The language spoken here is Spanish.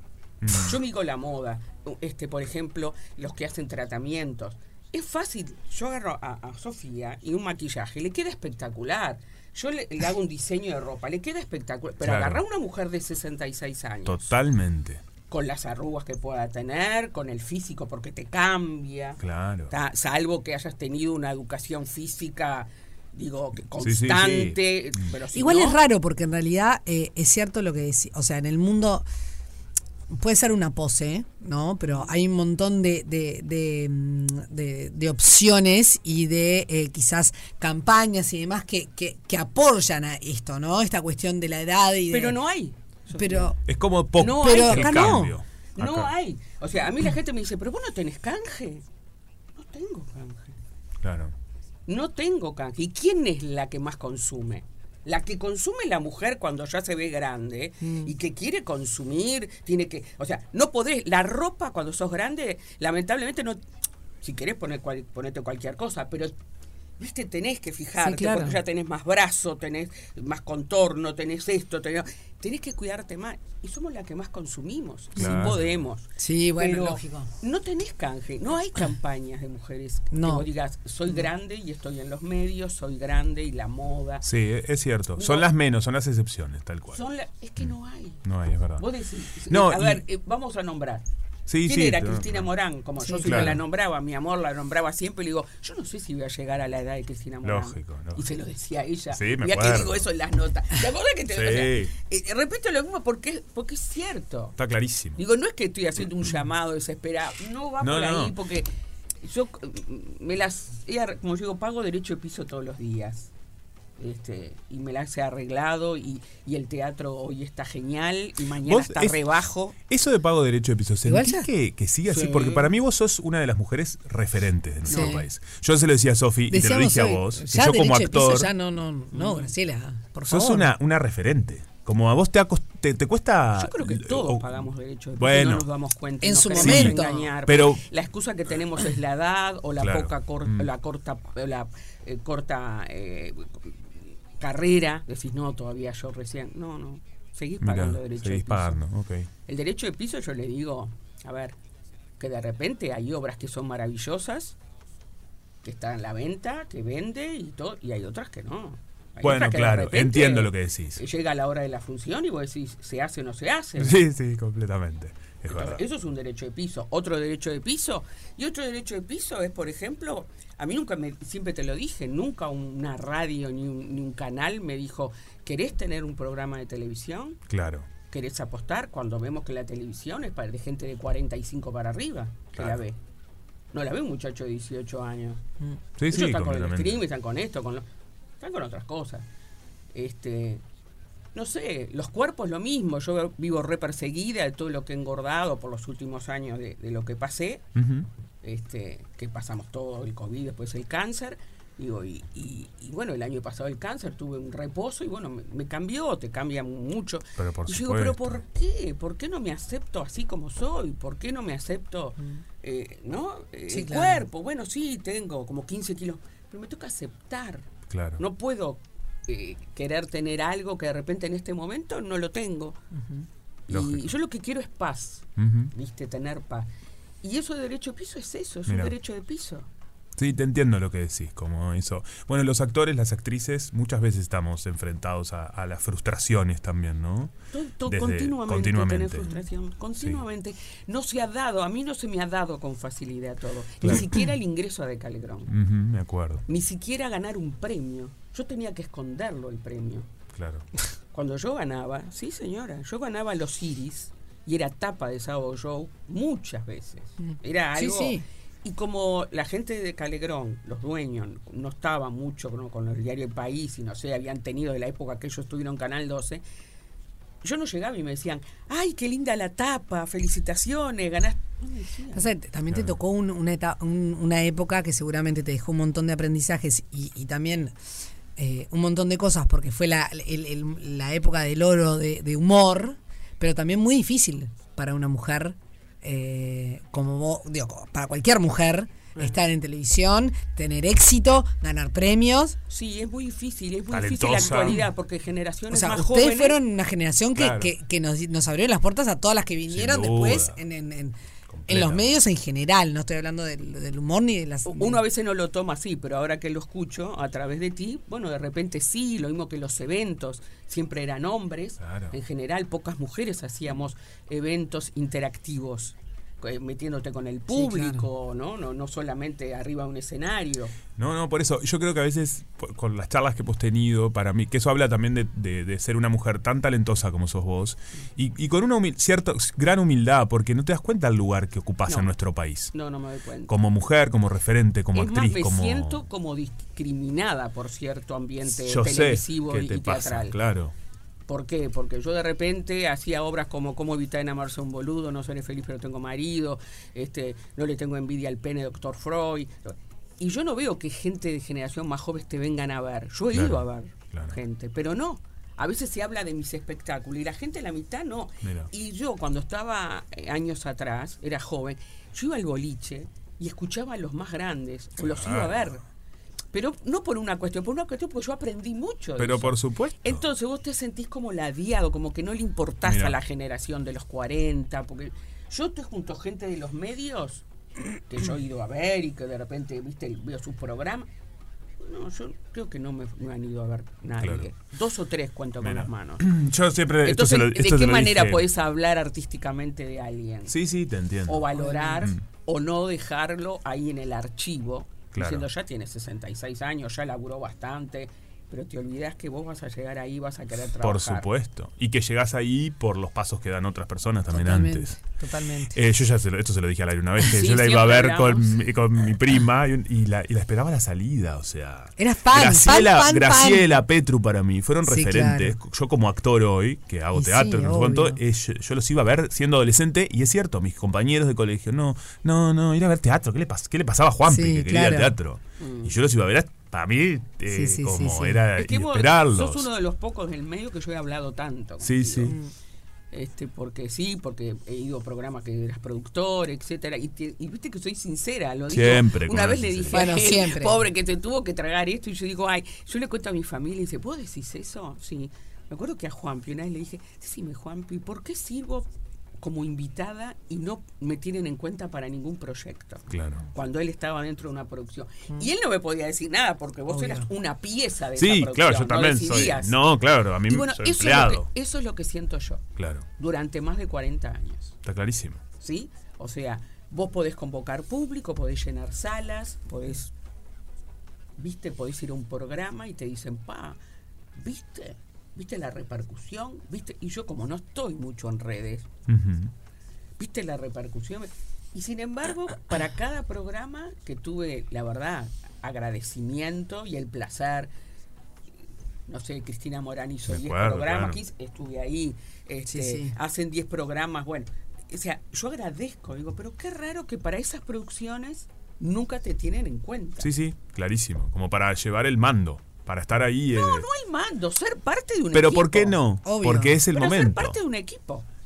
Mm. Yo digo la moda. Este, por ejemplo, los que hacen tratamientos. Es fácil. Yo agarro a, a Sofía y un maquillaje. Le queda espectacular. Yo le, le hago un diseño de ropa. Le queda espectacular. Pero Claro. agarra a una mujer de 66 años. Totalmente, Con las arrugas que pueda tener, con el físico, porque te cambia. claro. Ta- salvo que hayas tenido una educación física, digo, que Sí, sí, sí. constante. Pero si Igual no- es raro porque en realidad eh, es cierto lo que decís. O sea, en el mundo puede ser una pose, ¿no? Pero hay un montón de, de, de, mm, de- de opciones y de eh, quizás campañas y demás que, que, que apoyan a esto, ¿no? Esta cuestión de la edad y de- Pero no hay. Pero, Es como pop, No hay, pero acá en no. cambio. No Acá. hay. O sea, a mí la gente me dice, pero vos no tenés canje. No tengo canje. Claro. No tengo canje. ¿Y quién es la que más consume? La que consume la mujer cuando ya se ve grande Mm. y que quiere consumir, tiene que. O sea, no podés. La ropa cuando sos grande, lamentablemente no. Si querés poner cual- ponete cualquier cosa, pero. Viste, tenés que fijarte, claro. porque ya tenés más brazo, tenés más contorno, tenés esto, tenés. Tenés que cuidarte más. Y somos la que más consumimos. Claro. Si podemos. Sí, bueno, Pero lógico. No tenés canje, no hay campañas de mujeres No. que vos digas, soy grande y estoy en los medios, soy grande y la moda. Sí, e-, es cierto. Son No. las menos, son las excepciones, tal cual. Son la- es que no hay. No hay, es verdad. Vos decís, No, a y- ver, eh, vamos a nombrar. Sí, ¿Quién sí, era no, Cristina no. Morán? Como yo Sí. siempre Claro. la nombraba, mi amor la nombraba siempre, y le digo, yo no sé si voy a llegar a la edad de Cristina Morán. Lógico, Y se lo decía a ella. Sí, me Mirá que acuerdo. digo eso en las notas. ¿Te acordás que te Sí. o sea, eh, repito lo mismo porque, porque es cierto. Está clarísimo. Digo, no es que estoy haciendo un llamado desesperado. No va No, por no. ahí porque yo mm, me las he ar- como yo digo, pago derecho de piso todos los días. Este, y me las he arreglado y, y el teatro hoy está genial y mañana Vos está es- rebajo. Eso de pago de derecho de piso, Igual ¿sentís ya- que, que sigue así? Sí. Porque para mí vos sos una de las mujeres referentes de nuestro Sí. país. Yo se lo decía a Sofi y te lo Decíamos dije a hoy, vos. que ya yo como derecho de piso, actor. Mm. ya no, no, no, Graciela, por favor. sos una, una referente. Como a vos te, ha cost- te, te cuesta. Yo creo que todos pagamos derechos de piso, Eh, oh, bueno. no nos damos cuenta. y En nos su queremos momento. engañar. Pero- la excusa que tenemos es la edad o la Claro. poca cor- Mm. la corta la eh, corta eh, carrera. Decís, no, todavía yo recién. No, no. Seguís Mirá, pagando derechos seguís de piso. pagando, ok. El derecho de piso yo le digo, a ver, que de repente hay obras que son maravillosas, que están en la venta, que vende y todo, y hay otras que no. Hay Bueno, otras que de claro, repente entiendo lo que decís. Llega la hora de la función y vos decís, ¿se hace o no se hace? Sí, sí, completamente. Es verdad. Eso es un derecho de piso. Otro derecho de piso. Y otro derecho de piso es, por ejemplo, a mí nunca, me, siempre te lo dije, nunca una radio ni un, ni un canal me dijo, ¿querés tener un programa de televisión? Claro. ¿Querés apostar cuando vemos que la televisión es para de gente de 45 para arriba que la Claro. ve? No la ve un muchacho de 18 años. Sí, Ellos sí, están con el completamente. streaming, están con esto, con lo- están con otras cosas. Este, no sé, los cuerpos lo mismo. Yo vivo re perseguida de todo lo que he engordado por los últimos años de, de lo que pasé, Ujú. este, que pasamos todo, el COVID, después el cáncer. Digo, y, y- y bueno, el año pasado el cáncer, tuve un reposo y bueno, me, me cambió, te cambia mucho. Pero por y yo digo, pero supuesto. ¿por qué? ¿Por qué no me acepto así como soy? ¿Por qué no me acepto, eh, no? Eh, Mm. Sí, el claro. cuerpo, bueno, sí, tengo como 15 kilos, pero me toca aceptar. Claro. No puedo eh, querer tener algo que de repente en este momento no lo tengo. Y Lógico. yo lo que quiero es paz, Ujú. ¿viste? Tener paz. Y eso de derecho de piso es eso, es Mirá. un derecho de piso. Sí, te entiendo lo que decís, como eso. Bueno, los actores, las actrices, muchas veces estamos enfrentados a, a las frustraciones también, ¿no? Todo- todo Desde- continuamente, continuamente. tener frustración, continuamente. No se ha dado, a mí no se me ha dado con facilidad todo. Claro. Ni siquiera el ingreso a Decalegrón. Ujú, me acuerdo, Ni siquiera ganar un premio. Yo tenía que esconderlo el premio. claro. Cuando yo ganaba, sí señora, yo ganaba los iris y era tapa de Sábado Show muchas veces. Mm. Era Sí, algo... sí. Y como la gente de Calegrón, los dueños, no estaba mucho ¿no? con el diario El País y no sé, habían tenido de la época que ellos tuvieron Canal 12, yo no llegaba y me decían, ay, qué linda la tapa, felicitaciones, ganaste... No me decían. Pasa que también te tocó un- una, eta- un- una época que seguramente te dejó un montón de aprendizajes y, y también eh, un montón de cosas, porque fue la, el- el- la época del oro de, de humor, pero también muy difícil para una mujer, eh, como vos, digo, como para cualquier mujer, estar en televisión, tener éxito, ganar premios. Sí, es muy difícil, es muy difícil Talentosa. la actualidad porque O generaciones sea, más ustedes jóvenes... fueron una generación que, Claro. que- que nos, nos abrió las puertas a todas las que vinieron duda. después en, en- en- en los medios en general. No estoy hablando del, del humor ni de las... Uno a veces no lo toma así, pero ahora que lo escucho a través de ti, bueno, de repente sí, lo mismo que los eventos, siempre eran hombres, en general pocas mujeres hacíamos eventos interactivos. eh, metiéndote con el público, ¿no? ¿no? No solamente arriba de un escenario. No, no, por eso yo creo que a veces por- con las charlas que hemos tenido, para mí, que eso habla también de, de- de ser una mujer tan talentosa como sos vos y, y con una humil- cierta gran humildad, porque no te das cuenta del lugar que ocupás No. en nuestro país. No, no me doy cuenta. Como mujer, como referente, como es actriz, más, me como. siento como discriminada por cierto ambiente Yo sé televisivo que y, te y pasa, teatral. claro. ¿Por qué? Porque yo de repente hacía obras como Cómo evitar enamorarse de un boludo, No seré feliz pero tengo marido, este, No le tengo envidia al pene, Doctor Freud. Y yo no veo que gente de generación más joven te vengan a ver. Yo he Claro, ido a ver claro. gente, pero no. A veces se habla de mis espectáculos y la gente, la mitad, no. Mira. Y yo cuando estaba eh, años atrás, era joven, yo iba al boliche y escuchaba a los más grandes, o los iba a Claro. ver. Pero no por una cuestión, por una cuestión porque yo aprendí mucho. de Pero eso. por supuesto. Entonces vos te sentís como ladeado, como que no le importás Mirá. a la generación de los 40, porque yo estoy junto a gente de los medios que yo he ido a ver y que de repente, viste, veo sus programas. No, yo creo que no me, me han ido a ver nadie. Claro. Dos o tres cuento con Mirá. las manos. Yo siempre. esto se Entonces, lo- esto ¿de se qué lo manera dije. podés hablar artísticamente de alguien? Sí, sí, te entiendo. O valorar Mm. o no dejarlo ahí en el archivo, Claro. diciendo ya tiene 66 años, ya laburó bastante, pero te olvidás que vos vas a llegar ahí, vas a querer trabajar. Por supuesto. Y que llegás ahí por los pasos que dan otras personas también Totalmente, antes. totalmente. Eh, yo ya se lo- esto se lo dije al aire una vez, que Sí, yo la iba a siempre ver con, mi- con mi prima y, un- y la, y la esperaba a la salida, o sea. Eras fan, Graciela, fan, fan, Graciela Petru para mí, fueron Sí, referentes. Yo como actor hoy, que hago Y teatro, sí, que no sé obvio. cuánto, eh, yo, yo los iba a ver siendo adolescente y es cierto, mis compañeros de colegio, no, no, no, ir a ver teatro, ¿qué le, pas- qué le pasaba a Juanpi Sí, que quería claro. ir al teatro? Y yo los iba a ver, para mí, eh, Sí, sí, sí, como sí. era Es que ir a vos esperarlos. Este, Sos uno de los pocos en el medio que yo he hablado tanto. Mm. Sí, sí. Este, porque sí, porque he ido a programas que eras productor, etcétera, y, te- y viste que soy sincera, lo digo. Siempre con Una la vez le dije, sinceridad. a Bueno, él, siempre. pobre que te tuvo que tragar esto, y yo digo, ay, yo le cuento a mi familia y dice, ¿vos decís eso? Sí. Me acuerdo que a Juanpi una vez le dije, decime Juanpi, ¿por qué sirvo como invitada y no me tienen en cuenta para ningún proyecto? Claro. Cuando él estaba dentro de una producción. Y él no me podía decir nada porque vos eras una pieza de Sí, esa claro, yo producción, también no soy. decidías. No, claro, a mí Y bueno, soy eso es, lo empleado. que, eso es lo que siento yo Claro, durante más de 40 años, está clarísimo. ¿sí? O sea, vos podés convocar público, podés llenar salas, podés, viste, podés ir a un programa y te dicen, pa, viste, viste la repercusión, viste, y yo como no estoy mucho en redes, viste la repercusión. Y sin embargo, para cada programa que tuve, la verdad, agradecimiento y el placer, no sé, Cristina Morán hizo De 10 acuerdo, programas, claro. 15, estuve ahí, este, Sí, sí. hacen 10 programas, bueno, o sea, yo agradezco, digo, pero qué raro que para esas producciones nunca te tienen en cuenta. Sí, sí, clarísimo. Como para llevar el mando, para estar ahí. eh, No, no el mando, ser parte de un Pero equipo. ¿por qué no? Porque es el Pero Ser momento. parte de un equipo.